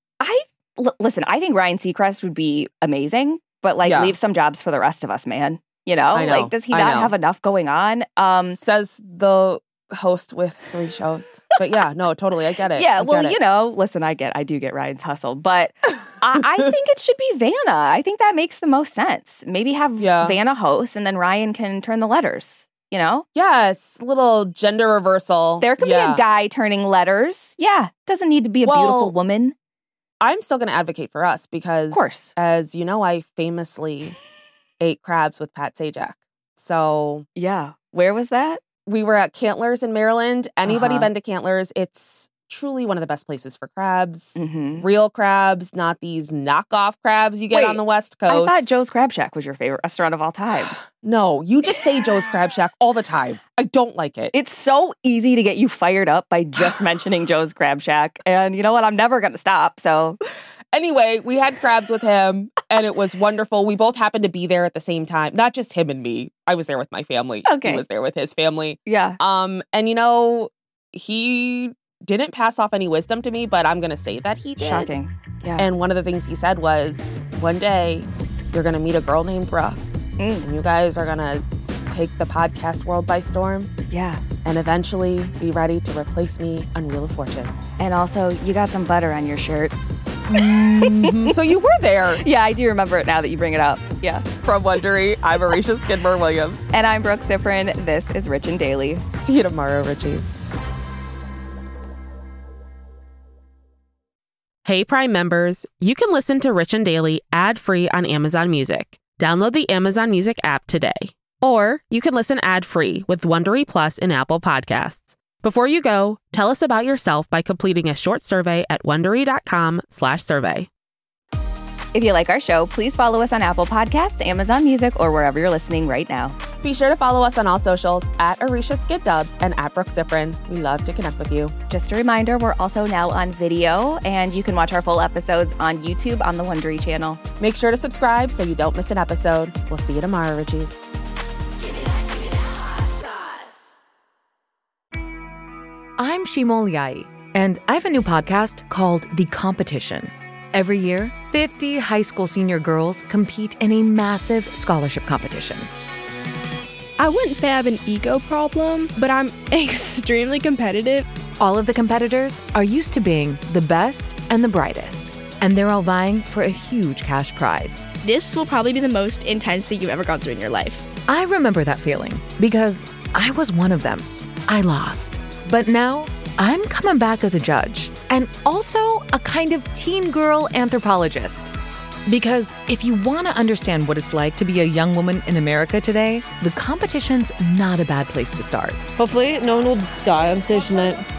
I l- listen. I think Ryan Seacrest would be amazing, but like, Yeah. leave some jobs for the rest of us, man. You know, I know. like, does he I not know. have enough going on? Um, says the host with three shows. But yeah, no, totally, I get it. yeah. Well, you know, listen, I get, I do get Ryan's hustle, but I, I think it should be Vanna. I think that makes the most sense. Maybe have Yeah. Vanna host, and then Ryan can turn the letters. You know, yes, little gender reversal. there can be Yeah. a guy turning letters. Yeah, doesn't need to be a Well, beautiful woman. I'm still going to advocate for us because, course. as you know, I famously ate crabs with Pat Sajak. So Yeah. Where was that? we were at Cantler's in Maryland. Anybody Uh-huh. been to Cantler's? It's truly one of the best places for crabs. Mm-hmm. Real crabs, not these knockoff crabs you get Wait, on the West Coast. I thought Joe's Crab Shack was your favorite restaurant of all time. no, you just say Joe's Crab Shack all the time. I don't like it. It's so easy to get you fired up by just mentioning Joe's Crab Shack. And you know what? I'm never going to stop. So, Anyway, we had crabs with him and it was wonderful. We both happened to be there at the same time, not just him and me. I was there with my family. Okay. He was there with his family. yeah. Um and you know, he didn't pass off any wisdom to me, but I'm going to say that he did. Shocking. Yeah. And one of the things he said was, one day you're going to meet a girl named Brooke, Mm. and you guys are going to take the podcast world by storm yeah. and eventually be ready to replace me on Wheel of Fortune. And also, you got some butter on your shirt. Mm. so you were there Yeah, I do remember it now that you bring it up. Yeah. from Wondery. I'm Arisha Skidmore Williams. And I'm Brooke Sifrin. This is Rich and Daily. See you tomorrow, Richies. Hey, Prime members, you can listen to Rich and Daily ad free on Amazon Music. Download the Amazon Music app today. Or you can listen ad free with Wondery Plus in Apple Podcasts. Before you go, tell us about yourself by completing a short survey at wondery.com/slash survey. If you like our show, please follow us on Apple Podcasts, Amazon Music, or wherever you're listening right now. Be sure to follow us on all socials at Arisha Skid Dubs and at Brooke Sifrin. We love to connect with you. Just a reminder, we're also now on video, and you can watch our full episodes on YouTube on the Wondery channel. Make sure to subscribe so you don't miss an episode. We'll see you tomorrow, Richies. I'm Shimol Yai, and I have a new podcast called The Competition. Every year, 50 high school senior girls compete in a massive scholarship competition. I wouldn't say I have an ego problem, but I'm extremely competitive. All of the competitors are used to being the best and the brightest, and they're all vying for a huge cash prize. This will probably be the most intense thing you've ever gone through in your life. I remember that feeling because I was one of them. I lost. But now I'm coming back as a judge and also a kind of teen girl anthropologist. Because if you want to understand what it's like to be a young woman in America today, the competition's not a bad place to start. Hopefully, no one will die on stage tonight.